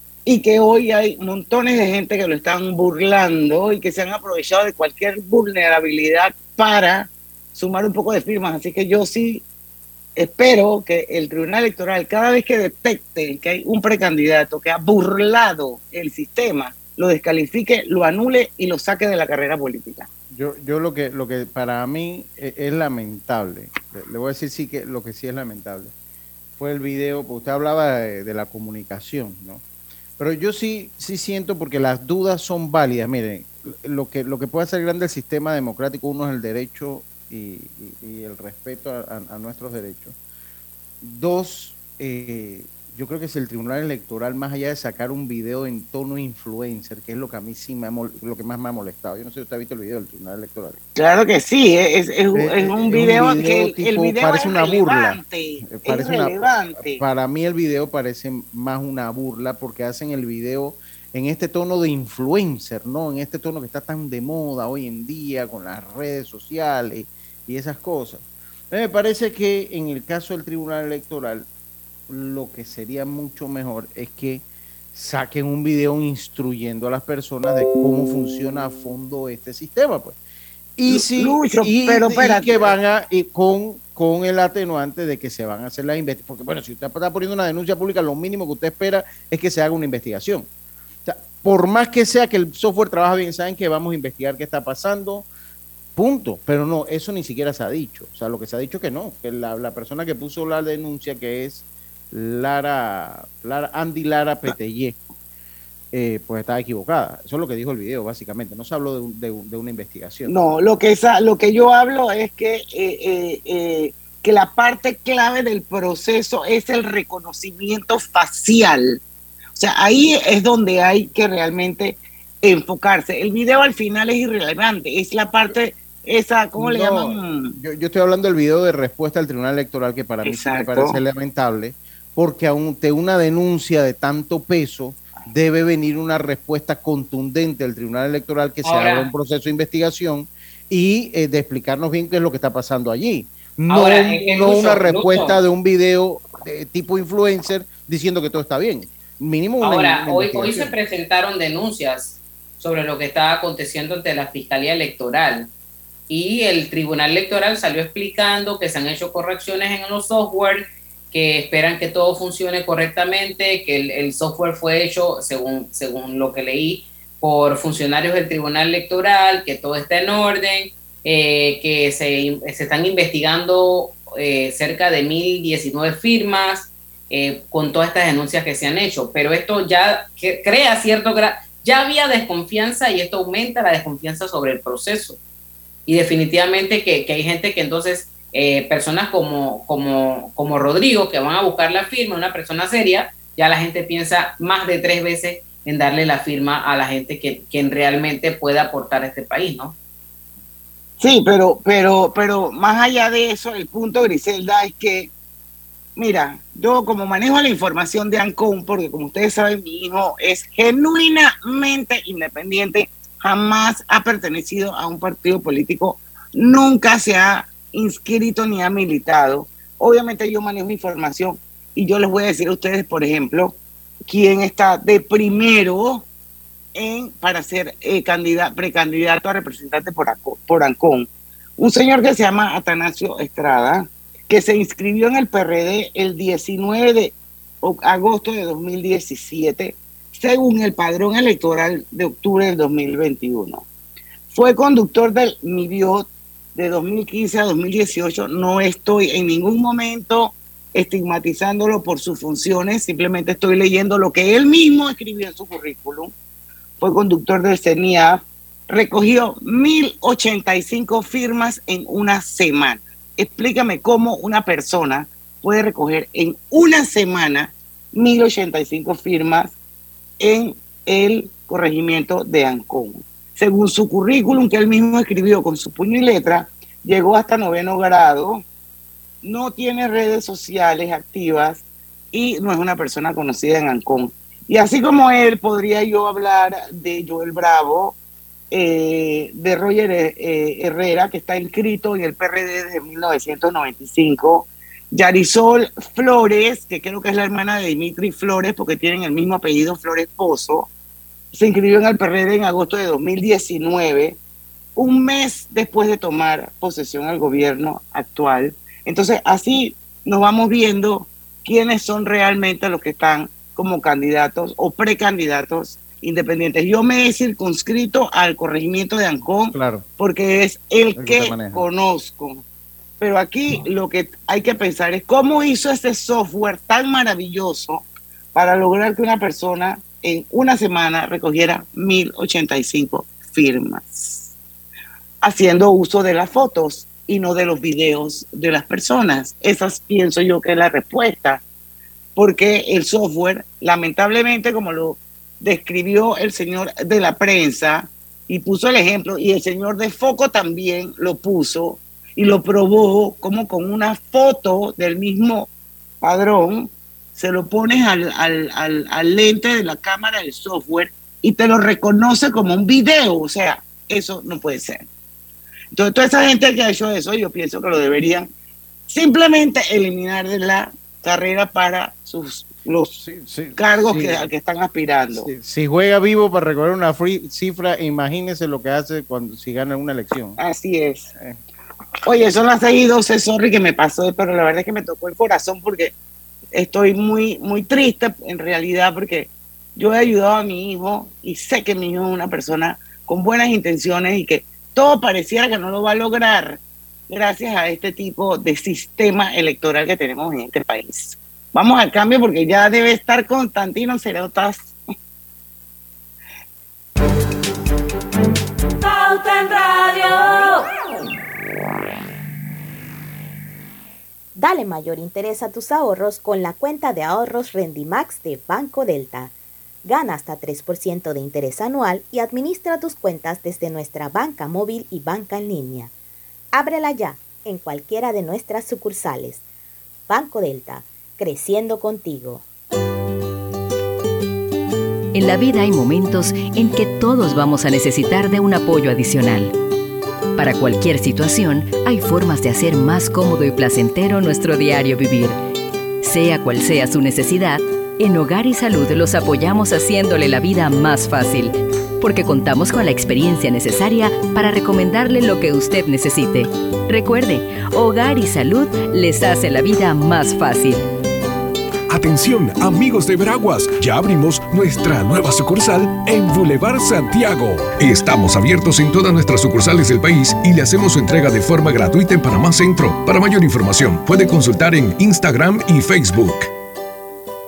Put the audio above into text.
y que hoy hay montones de gente que lo están burlando y que se han aprovechado de cualquier vulnerabilidad para sumar un poco de firmas. Así que yo sí espero que el Tribunal Electoral, cada vez que detecte que hay un precandidato que ha burlado el sistema, lo descalifique, lo anule y lo saque de la carrera política. Yo, yo lo que lo que para mí e, es, lamentable, le, voy a decir sí que lo que sí es lamentable, fue el video, porque usted hablaba de, la comunicación, ¿no? Pero yo sí, sí siento, porque las dudas son válidas, miren, lo que, lo que puede hacer grande el sistema democrático, uno es el derecho y, el respeto a, nuestros derechos. Dos, eh, yo creo que es el Tribunal Electoral, más allá de sacar un video en tono influencer, que es lo que a mí sí me lo que más me ha molestado. Yo no sé si usted ha visto el video del Tribunal Electoral. Claro que sí, es, un, video que el video parece una burla. Parece una, para mí el video parece más una burla porque hacen el video en este tono de influencer, ¿no? En este tono que está tan de moda hoy en día con las redes sociales y esas cosas. Me parece que en el caso del Tribunal Electoral lo que sería mucho mejor es que saquen un video instruyendo a las personas de cómo funciona a fondo este sistema, pues. Y si pero que van a y con, con el atenuante de que se van a hacer las investigaciones. Porque bueno, si usted está poniendo una denuncia pública, lo mínimo que usted espera es que se haga una investigación. O sea, por más que sea que el software trabaja bien, saben que vamos a investigar qué está pasando, punto. Pero no, eso ni siquiera se ha dicho. O sea, lo que se ha dicho que no, que la, la persona que puso la denuncia, que es Lara, Lara Andy Lara Petellé, eh, pues estaba equivocada. Eso es lo que dijo el video, básicamente. No se habló de, una investigación. No, lo que, lo que yo hablo es que, eh, eh, que la parte clave del proceso es el reconocimiento facial. O sea, ahí es donde hay que realmente enfocarse. El video al final es irrelevante, es la parte esa, ¿cómo le llaman? Yo, yo, estoy hablando del video de respuesta al Tribunal Electoral que para mí me parece lamentable porque ante una denuncia de tanto peso debe venir una respuesta contundente del Tribunal Electoral que se haga un proceso de investigación y eh, de explicarnos bien qué es lo que está pasando allí. No, una respuesta de un video de tipo influencer diciendo que todo está bien. Mínimo una, Ahora, hoy, hoy se presentaron denuncias sobre lo que estaba aconteciendo ante la Fiscalía Electoral y el Tribunal Electoral salió explicando que se han hecho correcciones en los software que esperan que todo funcione correctamente, que el, software fue hecho, según, según lo que leí, por funcionarios del Tribunal Electoral, que todo está en orden, eh, que se, se, están investigando eh, cerca de 1.019 firmas eh, con todas estas denuncias que se han hecho. Pero esto ya crea cierto... Ya había desconfianza y esto aumenta la desconfianza sobre el proceso. Y definitivamente que, que hay gente que entonces eh, personas como, como, como Rodrigo, que van a buscar la firma, una persona seria, ya la gente piensa más de tres veces en darle la firma a la gente que quien realmente puede aportar a este país, ¿no? Sí, pero, pero, pero más allá de eso, el punto, Griselda, es que, mira, yo como manejo la información de Ancon, porque como ustedes saben, mi hijo es genuinamente independiente, jamás ha pertenecido a un partido político, nunca se ha inscrito ni ha militado. Obviamente yo manejo información y yo les voy a decir a ustedes, por ejemplo, quién está de primero en, para ser eh, candidato, precandidato a representante por, por Ancón. Un señor que se llama Atanasio Estrada, que se inscribió en el PRD el 19 de agosto de 2017, según el padrón electoral de octubre del 2021. Fue conductor del MIBIOT de 2015 a 2018. No estoy en ningún momento estigmatizándolo por sus funciones, simplemente estoy leyendo lo que él mismo escribió en su currículum fue conductor del CENIAF, recogió 1.085 firmas en una semana. Explícame cómo una persona puede recoger en una semana 1.085 firmas en el corregimiento de Ancón. Según su currículum que él mismo escribió con su puño y letra, llegó hasta noveno grado, no tiene redes sociales activas y no es una persona conocida en Ancón. Y así como él, podría yo hablar de Joel Bravo, eh, de Roger eh, Herrera, que está inscrito en el PRD desde 1995, Yarisol Flores, que creo que es la hermana de Dimitri Flores, porque tienen el mismo apellido Flores Pozo, se inscribió en el PRD en agosto de 2019, un mes después de tomar posesión al gobierno actual. Entonces, así nos vamos viendo quiénes son realmente los que están como candidatos o precandidatos independientes. Yo me he circunscrito al corregimiento de Ancón porque es el, que, conozco. Pero aquí lo que hay que pensar es cómo hizo este software tan maravilloso para lograr que una persona en una semana recogiera 1085 firmas, haciendo uso de las fotos y no de los videos de las personas. Esas pienso yo que es la respuesta porque el software, lamentablemente, como lo describió el señor de la prensa y puso el ejemplo, y el señor de Foco también lo puso y lo probó como con una foto del mismo padrón, se lo pones al, al lente de la cámara del software y te lo reconoce como un video, o sea, eso no puede ser. Entonces, toda esa gente que ha hecho eso, yo pienso que lo deberían simplemente eliminar de la carrera para sus los cargos que, al que están aspirando. Si juega vivo para recoger una cifra, imagínese lo que hace cuando si gana una elección. Así es. Eh. Oye, son las 6 y 12, sorry que me pasó, pero la verdad es que me tocó el corazón porque estoy muy, muy triste en realidad porque yo he ayudado a mi hijo y sé que mi hijo es una persona con buenas intenciones y que todo pareciera que no lo va a lograr gracias a este tipo de sistema electoral que tenemos en este país. Vamos al cambio porque ya debe estar Constantino Cerotas. Pauta Dale mayor interés a tus ahorros con la cuenta de ahorros Rendimax de Banco Delta. Gana hasta 3% de interés anual y administra tus cuentas desde nuestra banca móvil y banca en línea. Ábrela ya en cualquiera de nuestras sucursales. Banco Delta, creciendo contigo. En la vida hay momentos en que todos vamos a necesitar de un apoyo adicional. Para cualquier situación, hay formas de hacer más cómodo y placentero nuestro diario vivir. Sea cual sea su necesidad, en Hogar y Salud los apoyamos haciéndole la vida más fácil porque contamos con la experiencia necesaria para recomendarle lo que usted necesite. Recuerde, Hogar y Salud les hace la vida más fácil. Atención, amigos de Veraguas, ya abrimos nuestra nueva sucursal en Boulevard Santiago. Estamos abiertos en todas nuestras sucursales del país y le hacemos su entrega de forma gratuita en Panamá Centro. Para mayor información, puede consultar en Instagram y Facebook.